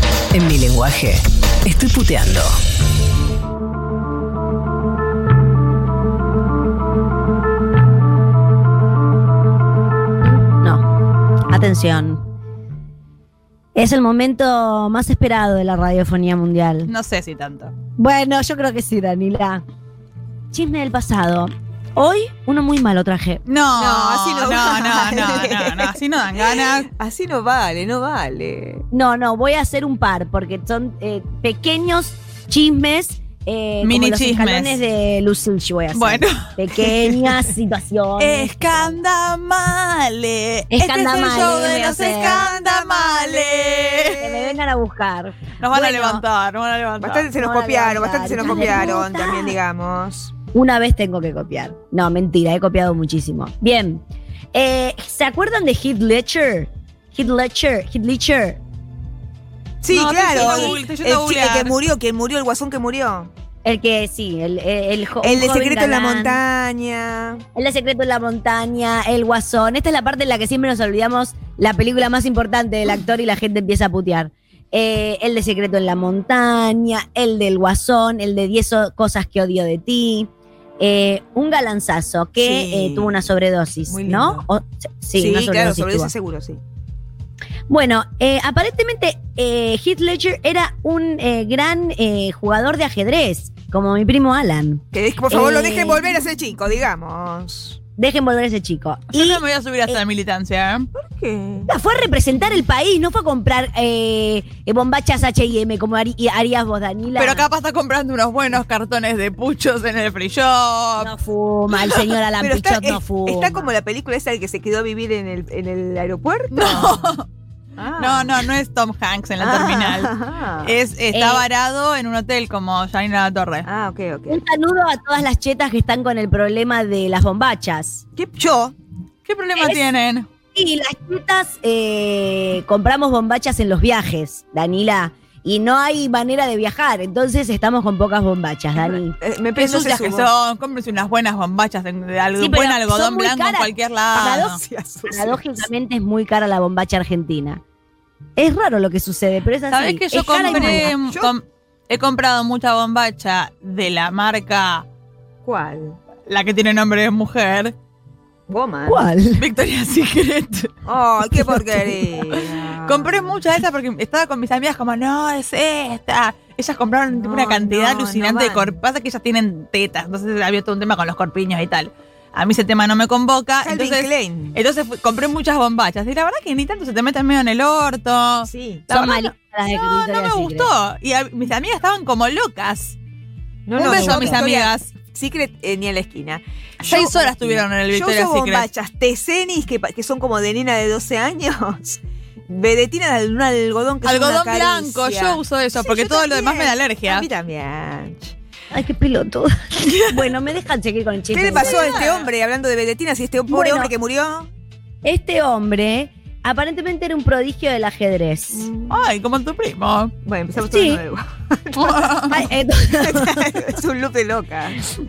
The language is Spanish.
En mi lenguaje, estoy puteando. No. Atención. Es el momento más esperado de la radiofonía mundial. No sé si tanto. Bueno, yo creo que sí, Danila. Chisme del pasado. Hoy uno muy malo traje. No, No, así no, no, no, no no, vale. no, no, así no dan ganas. Así no vale, no vale. No, no, voy a hacer un par porque son eh, pequeños chismes. Eh, como Mini los chismes. escalones de Lucille voy a hacer. Bueno. Pequeñas situaciones. Escandamales. Escandamales, Este es el show de voy a los hacer. que me escandamales. vengan a buscar. Nos van a Bueno. levantar, nos van a levantar. Bastante se nos No, no, copiaron, no, bastante se nos hijas de copiaron puta. también, digamos. Una vez tengo que copiar. No, mentira, he copiado muchísimo. Bien. Eh, ¿Se acuerdan de Heath Ledger? Heath Ledger, Heath Ledger. Sí, No, estoy claro. yendo a Google, el, estoy yendo a chi- el googlear. que murió, que murió, el guasón que murió. El que sí, el, el, el jo- el de joven secreto en la galán. montaña. El de secreto en la montaña, el guasón. Esta es la parte en la que siempre nos olvidamos la película más importante del actor y la gente empieza a putear. Eh, el de secreto en la montaña, el del guasón, el de 10 o- cosas que odio de ti. Eh, un galanzazo que Sí. eh, tuvo una sobredosis, Muy ¿no? lindo. O- sí, una claro, sobredosis sobre tuvo. eso seguro, sí. Bueno, eh, aparentemente eh, Heath Ledger era un eh, gran eh, jugador de ajedrez, como mi primo Alan. Que por favor Eh. lo dejen volver a ser chico, digamos. Dejen volver a ese chico. Yo Y no me voy a subir hasta eh, la militancia, ¿eh? ¿Qué? Ah, Fue a representar el país, no fue a comprar eh, eh, bombachas H&M como hari- y harías vos, Danila. Pero capaz está comprando unos buenos cartones de puchos en el free shop. No fuma, el señor Alan Pero está, Pichot no es- fuma. está como la película esa del que se quedó a vivir en el, en el aeropuerto. No, Ah. no, no, no es Tom Hanks en la Ah, terminal. ajá. Es, está Eh. varado en un hotel como Janina La Torre. Ah, ok, ok. Un saludo a todas las chetas que están con el problema de las bombachas. ¿Qué- yo? ¿Qué problema Es- tienen? Y las chetas eh, compramos bombachas en los viajes, Danila. Y no hay manera de viajar, entonces estamos con pocas bombachas, Dani. Eh, me Qué prendo se sucias que subo. son. Cómprense unas buenas bombachas en- de algo, Sí, pero buen algodón son muy blanco en caras. cualquier Para lado. dos- Sucias, sucias. Paradójicamente es muy cara la bombacha argentina. Es raro lo que sucede, pero es así. ¿Sabés que yo Es cara y mala. compré? Yo- com- he comprado mucha bombacha de la marca, ¿Cuál? la que tiene nombre de mujer, Woman. ¿Cuál? Victoria's Secret. Ay, qué porquería. Ah. Compré muchas de esas porque estaba con mis amigas como, no, es esta. Ellas compraron tipo No, una cantidad no, alucinante no de corpiños. Pasa que ellas tienen tetas, entonces había todo un tema con los corpiños y tal. A mí ese tema no me convoca. Calvin entonces Klein. entonces fui- compré muchas bombachas. Y la verdad que ni tanto se te meten medio en el orto. Sí. La Son verdad, malísimas las de no, no Victoria's me Secret. gustó. Y a- mis amigas estaban como locas. No, un no, beso no, a mis Victoria amigas. Secret eh, ni a la esquina. Seis Yo- horas estuvieron en el Yo Victoria's uso Secret. bombachas tecenis que, pa- que son como de nena de 12 años. Vedetinas de un algodón que es una Algodón caricia. blanco, yo uso eso, Sí, porque yo todo lo también. demás me da alergia. A mí también. Ay, qué piloto. bueno, me dejan seguir con el chiste. ¿Qué le pasó a este hombre hablando de vedetinas y este pobre Bueno. hombre que murió? Este hombre aparentemente era un prodigio del ajedrez. Ay, como tu primo. Mm. Bueno, empezamos Oh. Sí. todo de nuevo. Ay, entonces, es un loop de loca.